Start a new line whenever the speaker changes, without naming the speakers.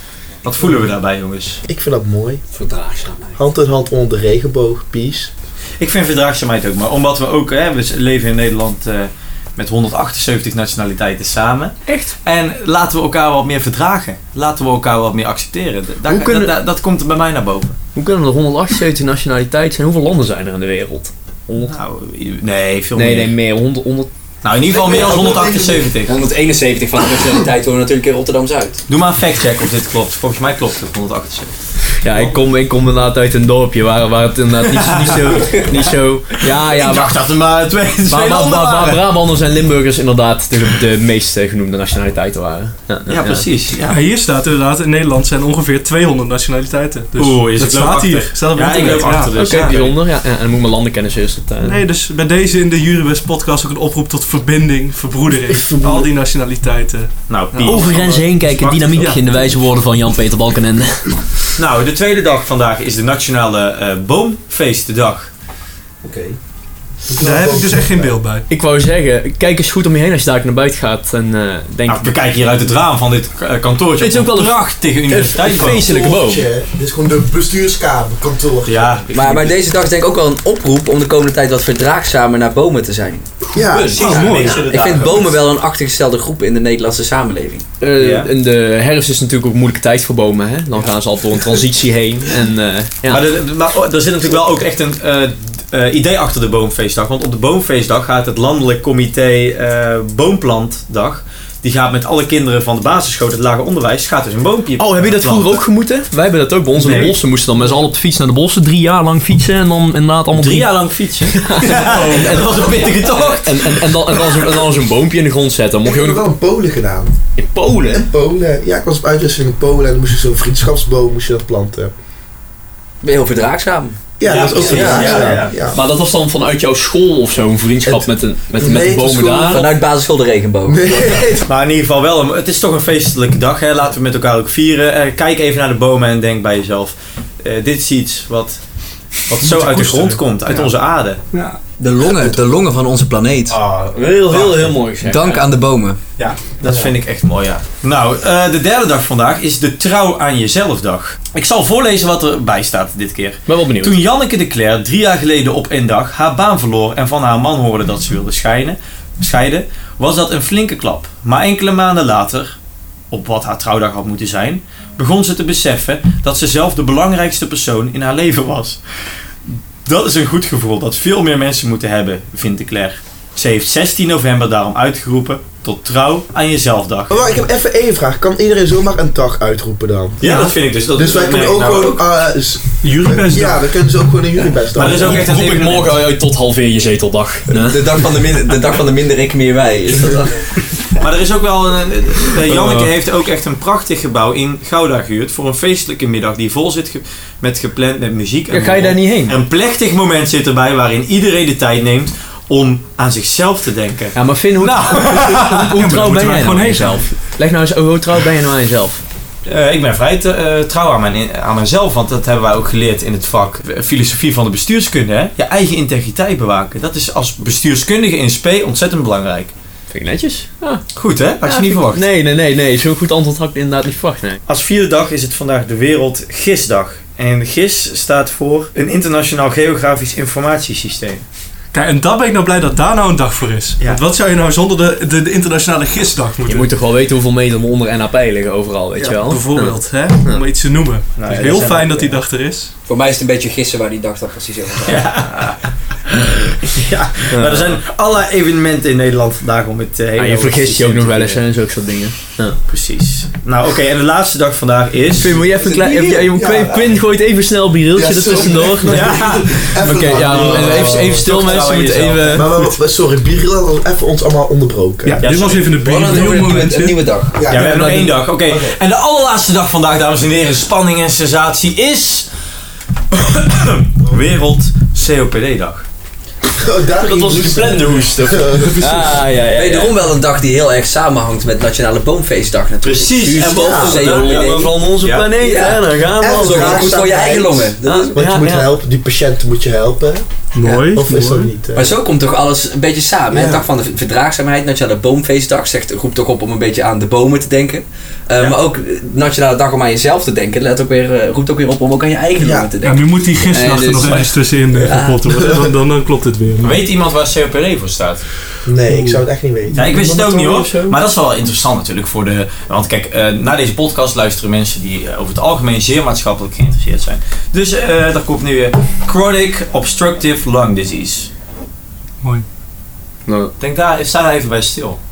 Wat voelen we daarbij jongens?
Ik vind dat mooi.
Verdraagzaamheid.
Hand in hand onder de regenboog, peace.
Ik vind verdraagzaamheid ook, maar omdat we ook, hè, we leven in Nederland eh, met 178 nationaliteiten samen.
Echt?
En laten we elkaar wat meer verdragen. Laten we elkaar wat meer accepteren. Da- daar-
Hoe kunnen-
da- da- dat komt bij mij naar boven.
Hoe kunnen er 178 nationaliteiten zijn? Hoeveel landen zijn er in de wereld? 100?
Nou, nee, veel meer.
nee, nee, meer. 100, 100,
Nou, in ieder geval meer dan 178.
171 van de tijd wonen natuurlijk in Rotterdam-Zuid.
Doe maar een factcheck of dit klopt. Volgens mij klopt het 178.
Ja, ik kom, ik kom inderdaad uit een dorpje waar, waar het inderdaad niet, niet, zo, niet zo... Ja, ja, maar,
dat er maar twee, twee
maar, maar, maar- maar Brabanders en Limburgers inderdaad de, de meest eh, genoemde nationaliteiten waren.
Ja, precies. Ja.
Ja, hier staat inderdaad, in Nederland zijn ongeveer 200 nationaliteiten. Dus
Oeh, is
dat
het leuk
staat
achter.
hier. Staat op
Ja, ik
internet,
loop achter
Oké,
dus. ja.
bijzonder. Ja, en dan moet ik mijn landenkennis eerst... Het, eh,
Nee, dus bij deze in de Juribest podcast ook een oproep tot verbinding, verbroedering. al die nationaliteiten.
Nou, Piet.
Ja.
Over grenzen heen kijken,
Smakelijk,
dynamiek
ja.
in de wijze woorden van Jan-Peter Balkenende.
Nou, de tweede dag vandaag is de Nationale eh, Boomfeestendag.
Oké.
Daar heb ik dus echt geen beeld bij.
Ik wou zeggen, kijk eens goed om je heen als je daar naar buiten gaat en eh, denk...
Nou, we kijken hier uit het raam van dit eh, kantoortje.
Dit is ook wel
een
een-
prachtige universiteit.
een feestelijke boom.
Dit is gewoon de bestuurskamer, kantoor.
Ja,
Maar, maar deze dag is denk ik ook wel een oproep om de komende tijd wat verdraagzamer naar bomen te zijn.
Ja,
precies.
Oh,
Ja, mensen
Ik vind
inderdaad.
bomen wel een achtergestelde groep in de Nederlandse samenleving.
Eh,
Ja.
En de herfst is natuurlijk ook een moeilijke tijd voor bomen, hè? Dan gaan ze altijd door een transitie heen en eh, ja.
Maar, de- de- maar oh, er zit natuurlijk wel ook echt een eh, eh, idee achter de Boomfeestdag. Want op de Boomfeestdag gaat het Landelijk Comité eh, Boomplantdag. Die gaat met alle kinderen van de basisschool, het lager onderwijs, gaat dus een boompje.
Oh, heb je dat
planten.
vroeger ook gemoeten? Wij hebben dat ook bij ons in
Nee.
de bossen. Moesten dan met z'n allen op de fiets naar de bossen, drie jaar lang fietsen en dan inderdaad allemaal
Drie jaar lang fietsen. En dat was een pittige tocht.
En, en, en dan, en dan zo'n en dan zo'n boompje in de grond zetten.
Ik
Mocht je
heb
ook
nog
nog
wel in Polen gedaan.
in Polen.
Polen. Ja, ik was op uitwisseling in Polen en dan moest je zo'n vriendschapsboom moest je dat planten.
Ben je heel verdraagzaam?
Ja,
Ja,
dat was ook
precies.
ja,
Ja,
ja,
ja.
Maar dat was dan vanuit jouw school of zo, een vriendschap
Het-
met, een, met,
nee,
met de
het was
bomen
gewoon
daar.
Vanuit basisschool de regenboog.
Nee,
Maar in ieder geval wel, een- het is toch een feestelijke dag. Hè? Laten we met elkaar ook vieren. Eh, kijk even naar de bomen en denk bij jezelf. eh, dit is iets wat, wat zo uit de
koesteren.
grond komt, uit onze aarde.
De longen, de longen van onze planeet.
Ah,
Nou, Heel, heel, heel mooi gezegd.
Dank aan de bomen.
Ja, dat vind ik echt mooi, ja. Nou, eh, de derde dag vandaag is de Trouw aan Jezelf dag. Ik zal voorlezen wat erbij staat dit keer.
Ik ben wel benieuwd.
Toen Janneke de Cler drie jaar geleden op één dag haar baan verloor en van haar man hoorde dat ze wilde scheiden, scheiden, was dat een flinke klap. Maar enkele maanden later, op wat haar trouwdag had moeten zijn, begon ze te beseffen dat ze zelf de belangrijkste persoon in haar leven was. Dat is een goed gevoel dat veel meer mensen moeten hebben, vindt de Cler. Ze heeft 16 november daarom uitgeroepen tot trouw aan jezelfdag.
Maar ik heb even één vraag. Kan iedereen zomaar een dag uitroepen dan?
Ja, dat vind ik dus. Dat
Dus wij
dat
kunnen
merk
ook
ik nou
gewoon... ah, s-
Juribest
ja, dan kunnen ze ook gewoon een jurybest
Maar
dan.
dat is ook echt een
Roep ik
evenement.
morgen uit tot halveer je zeteldag. Nee.
De dag van de, min, de dag van de minder ik meer wij. Is dat dan?
Maar er is ook wel een. een- een-
Eh.
Janneke heeft ook echt een prachtig gebouw in Gouda gehuurd. voor een feestelijke middag die vol zit ge- met gepland met muziek. En
Ja, ga je daar niet heen?
Een plechtig moment zit erbij waarin iedereen de tijd neemt om aan zichzelf te denken.
Ja, maar Finn, hoe,
Nou.
hoe- hoe trouw ben
wij
jij nou
gewoon
aan
heen
jezelf? Leg nou eens, hoe trouw ben je nou aan jezelf?
Eh, ik ben vrij te- eh, trouw aan, mijn, aan mezelf, want dat hebben wij ook geleerd in het vak eh, filosofie van de bestuurskunde. Hè? Je eigen integriteit bewaken. Dat is als bestuurskundige in SP ontzettend belangrijk.
Vind ik netjes. Ja.
Goed hè? Had je
Ja,
niet
vind-
verwacht.
Nee, nee, nee, nee. Zo'n goed antwoord had ik inderdaad niet verwacht, nee.
Als vierde dag is het vandaag de Wereld GIS-dag. En GIS staat voor een internationaal geografisch informatiesysteem.
Kijk, en daar ben ik nou blij dat daar nou een dag voor is.
Ja.
Want wat zou je nou zonder de, de, de internationale gistdag
Je
moeten
moet toch wel weten hoeveel meter onder NAP liggen overal, weet je wel?
Bijvoorbeeld, hè? Om iets te noemen.
ja,
Dus
dat
heel
zijn
fijn
ook,
dat die
ja.
dag er is.
Voor mij is het een beetje gissen waar die dag dan precies over gaat.
Ja, maar er zijn allerlei evenementen in Nederland vandaag om het eh, hele...
Ja, Ah, je vergist je ook nog wel eens
hè?
en zulke soort dingen.
Precies. Nou oké, en de laatste dag vandaag is...
Quinn, moet je even een klein... even- even- Quinn, Quinn gooit even snel een bierieltje
Ja,
er
sorry.
tussendoor.
Ja,
Even
Oké,
een dag.
ja,
Oh.
even, even stil
Toch
mensen, we
trouw aan
moeten
jezelf.
even...
Maar we- we- sorry, Birgit had even ons allemaal onderbroken.
Ja, dit was
sorry.
even de
We hadden
bier.
het
Heel
over een nieuwe-
momentje.
een nieuwe dag.
Ja, we hebben nog één dag. Oké, en de allerlaatste dag vandaag, dames en heren, spanning en sensatie is... Wereld COPD-dag.
Oh, daar ging het niet.
hoest.
Ja, precies.
Ah, ja, ja, ja.
Wederom wel een dag die heel erg samenhangt met Nationale Boomfeestdag natuurlijk.
Precies, en boven
Ja,
de
ja.
Van onze
Ja.
planeet,
Ja.
hè, daar gaan we
En
al.
Zo
vandaag
goed
staat
voor je
de
eigen
eind.
longen. Dat is-
Want je
Ja,
moet
ja.
helpen, die patiënten moet je helpen.
Mooi.
Of is dat
mooi.
niet? eh?
Maar zo komt toch alles een beetje samen. hè?
Ja.
Dag van de verdraagzaamheid, Nationale Boomfeestdag. Zegt, roept toch op om een beetje aan de bomen te denken. Eh, Maar ook eh, Nationale Dag om aan jezelf te denken. Let ook weer, eh, roept ook weer op om ook aan je eigen
Ja.
longen te
Ja,
denken.
nu moet die gistdag
Nee,
er
dit
nog
is waar.
ergens tussenin eh,
Ja.
gepot worden. Dan, dan, dan klopt het weer. Maar-
Weet iemand waar COPD voor staat?
Nee, ik zou het echt niet weten.
Ja, ik wist het ook niet
of zo?
hoor. Maar dat is wel interessant natuurlijk voor de. Want kijk, eh naar deze podcast luisteren mensen die eh, over het algemeen zeer maatschappelijk geïnteresseerd zijn. Dus eh, daar komt nu eh, Chronic Obstructive Lung Disease.
Mooi.
Nou,
Ik denk, daar is zij even bij stil.